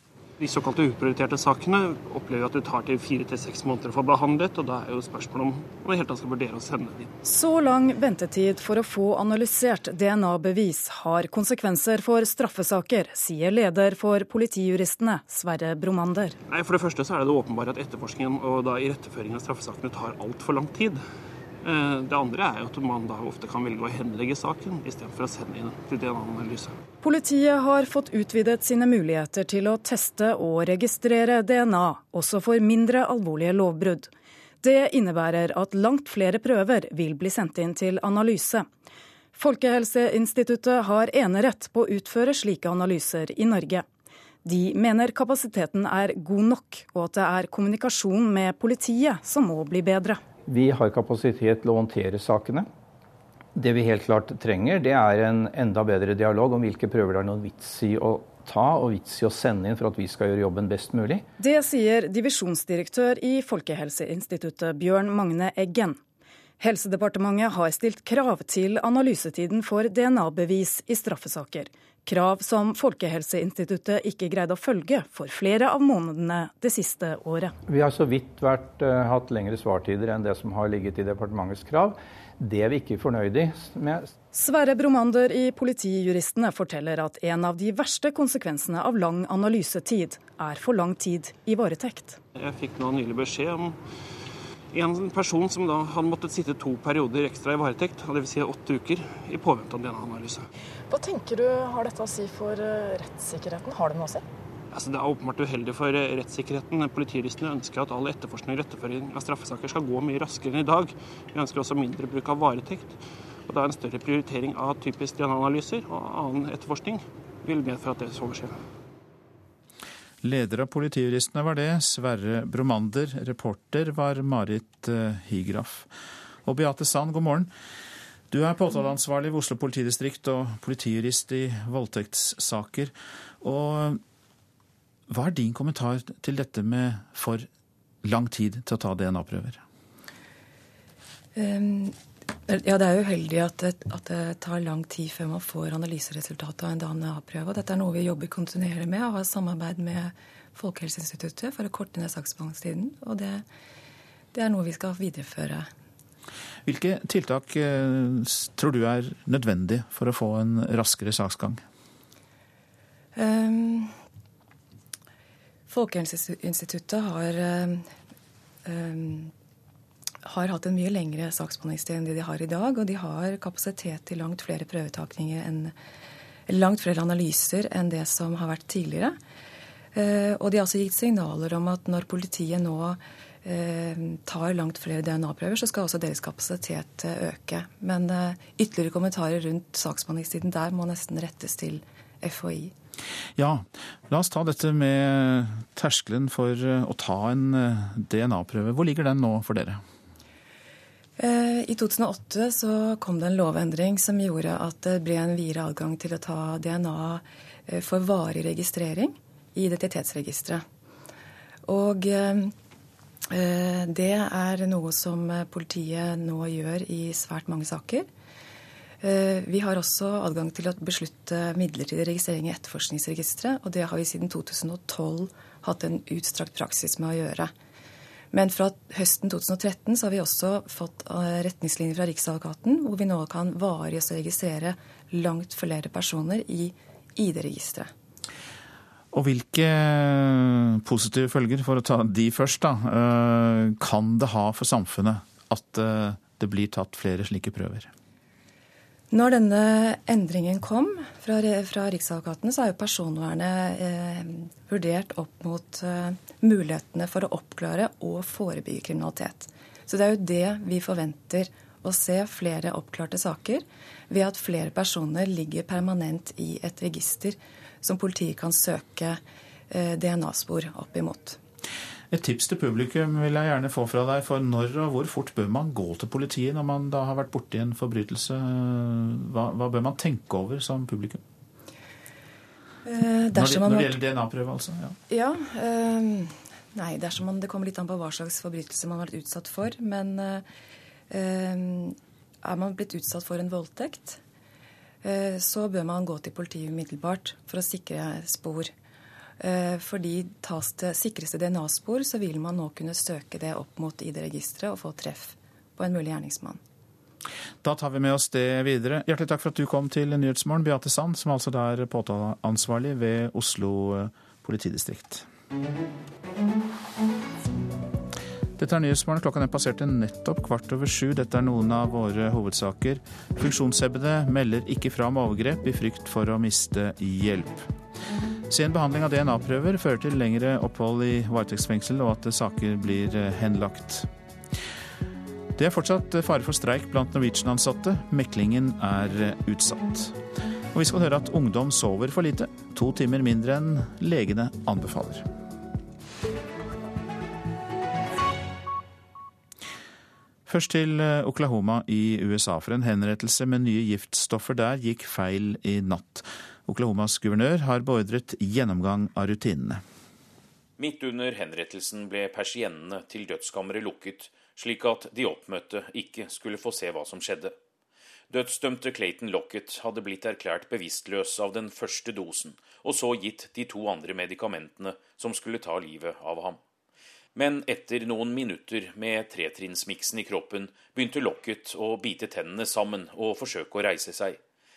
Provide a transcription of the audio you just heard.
De såkalte uprioriterte sakene opplever at det tar til fire til seks måneder å få behandlet, og da er jo spørsmålet om hele tatt skal vurdere å sende dem. Så lang ventetid for å få analysert DNA-bevis har konsekvenser for straffesaker, sier leder for Politijuristene, Sverre Bromander. Nei, For det første så er det det åpenbare at etterforskningen og da iretteføringen av straffesakene tar altfor lang tid. Eh, det andre er at man da ofte kan velge å henlegge saken istedenfor å sende inn til DNA-analyse. Politiet har fått utvidet sine muligheter til å teste og registrere DNA, også for mindre alvorlige lovbrudd. Det innebærer at langt flere prøver vil bli sendt inn til analyse. Folkehelseinstituttet har enerett på å utføre slike analyser i Norge. De mener kapasiteten er god nok, og at det er kommunikasjon med politiet som må bli bedre. Vi har kapasitet til å håndtere sakene. Det vi helt klart trenger, det er en enda bedre dialog om hvilke prøver det er noen vits i å ta og vits i å sende inn for at vi skal gjøre jobben best mulig. Det sier divisjonsdirektør i Folkehelseinstituttet Bjørn Magne Eggen. Helsedepartementet har stilt krav til analysetiden for DNA-bevis i straffesaker. Krav som Folkehelseinstituttet ikke greide å følge for flere av månedene det siste året. Vi har så vidt vært, uh, hatt lengre svartider enn det som har ligget i departementets krav. Det er vi ikke fornøyd med. Sverre Bromander i Politijuristene forteller at en av de verste konsekvensene av lang analysetid er for lang tid i varetekt. Jeg fikk nå nylig beskjed om en person som da hadde måttet sitte to perioder ekstra i varetekt, dvs. Si åtte uker, i påvente av DNA-analyse. Hva tenker du har dette å si for eh, rettssikkerheten? Har det noe å si? Altså, det er åpenbart uheldig for eh, rettssikkerheten. Politijuristene ønsker at all etterforskning og retteføring av straffesaker skal gå mye raskere enn i dag. Vi ønsker også mindre bruk av varetekt. Og da en større prioritering av typisk DNA-analyser og annen etterforskning vil medføre at det så skjer. Leder av Politijuristene var det, Sverre Bromander. Reporter var Marit Higraff. Higraf. Og Beate Sand, god morgen. Du er påtaleansvarlig ved Oslo politidistrikt og politijurist i voldtektssaker. Og hva er din kommentar til dette med for lang tid til å ta DNA-prøver? Um, ja, Det er uheldig at det, at det, tar lang tid før man får analyseresultatet av en DNA-prøve. Dette er noe vi jobber kontinuerlig med og har samarbeid med Folkehelseinstituttet for å korte ned saksbehandlingstiden. Og det, det, er noe vi skal videreføre. Hvilke tiltak eh, tror du er nødvendig for å få en raskere saksgang? Um, Folkehelseinstituttet har um, har hatt en mye lengre saksbehandlingstid enn det de har i dag. Og de har kapasitet til langt flere prøvetakninger enn langt flere analyser enn det som har vært tidligere. Eh, og de har også gitt signaler om at når politiet nå eh, tar langt flere DNA-prøver, så skal også deres kapasitet eh, øke. Men ytterligere kommentarer rundt saksbehandlingstiden der må nesten rettes til FHI. Ja, la oss ta dette med terskelen for å ta en DNA-prøve. Hvor ligger den nå for dere? Eh, I 2008 så kom det en lovendring som gjorde at det ble en videre adgang til å ta DNA eh, for varig registrering i identitetsregisteret. Og eh, det er noe som politiet nå gjør i svært mange saker. Vi har også adgang til å beslutte midlertidig registrering i etterforskningsregisteret, og det har vi siden 2012 hatt en utstrakt praksis med å gjøre. Men fra høsten 2013 så har vi også fått eh, retningslinjer fra Riksadvokaten, hvor vi nå kan varig registrere langt flere personer i ID-registeret. Og hvilke positive følger, for å ta de først, da, kan det ha for samfunnet at det blir tatt flere slike prøver? Når denne endringen kom fra, fra Riksadvokaten, så er jo personvernet eh, vurdert opp mot eh, mulighetene for å oppklare og forebygge kriminalitet. Så det er jo det vi forventer å se flere oppklarte saker ved at flere personer ligger permanent i et register som politiet kan søke eh, DNA-spor opp imot. Et tips til publikum vil jeg gjerne få fra deg. For når og hvor fort bør man gå til politiet når man da har vært borti en forbrytelse? Hva, hva, bør man tenke over som publikum? Eh, når, det, når det gjelder DNA-prøve, altså? Ja. ja eh, nei, dersom man, det kommer litt an på hva slags forbrytelse man har vært utsatt for. Men eh, er man blitt utsatt for en voldtekt, eh, så bør man gå til politiet umiddelbart for å sikre spor. Eh, fordi tas det sikreste DNA-spor, så vil man nå kunne søke det opp mot ID-registeret og få treff på en mulig gjerningsmann. Da tar vi med oss det videre. Hjertelig takk for at du kom til Nyhetsmorgen, Beate Sand, som altså er påtaleansvarlig ved Oslo eh, politidistrikt. Dette er Nyhetsmorgen. Klokka den passerte nettopp kvart over sju. Dette er noen av våre hovedsaker. Funksjonshemmede melder ikke fra om overgrep i frykt for å miste hjelp. Sen behandling av DNA-prøver fører til lengre opphold i varetektsfengsel, og at saker blir eh, henlagt. Det er fortsatt fare for streik blant Norwegian-ansatte. Meklingen er eh, utsatt. Og vi skal høre at ungdom sover for lite. To timer mindre enn legene anbefaler. Først til eh, Oklahoma i USA, for en henrettelse med nye giftstoffer der gikk feil i natt. Oklahomas guvernør har beordret gjennomgang av rutinene. Midt under henrettelsen ble persiennene til dødskammeret lukket, slik at de oppmøtte ikke skulle få se hva som skjedde. Dødsdømte Clayton Lockett hadde blitt erklært bevisstløs av den første dosen, og så gitt de to andre medikamentene som skulle ta livet av ham. Men etter noen minutter med tretrinnsmiksen i kroppen begynte Lockett å bite tennene sammen og forsøke å reise seg.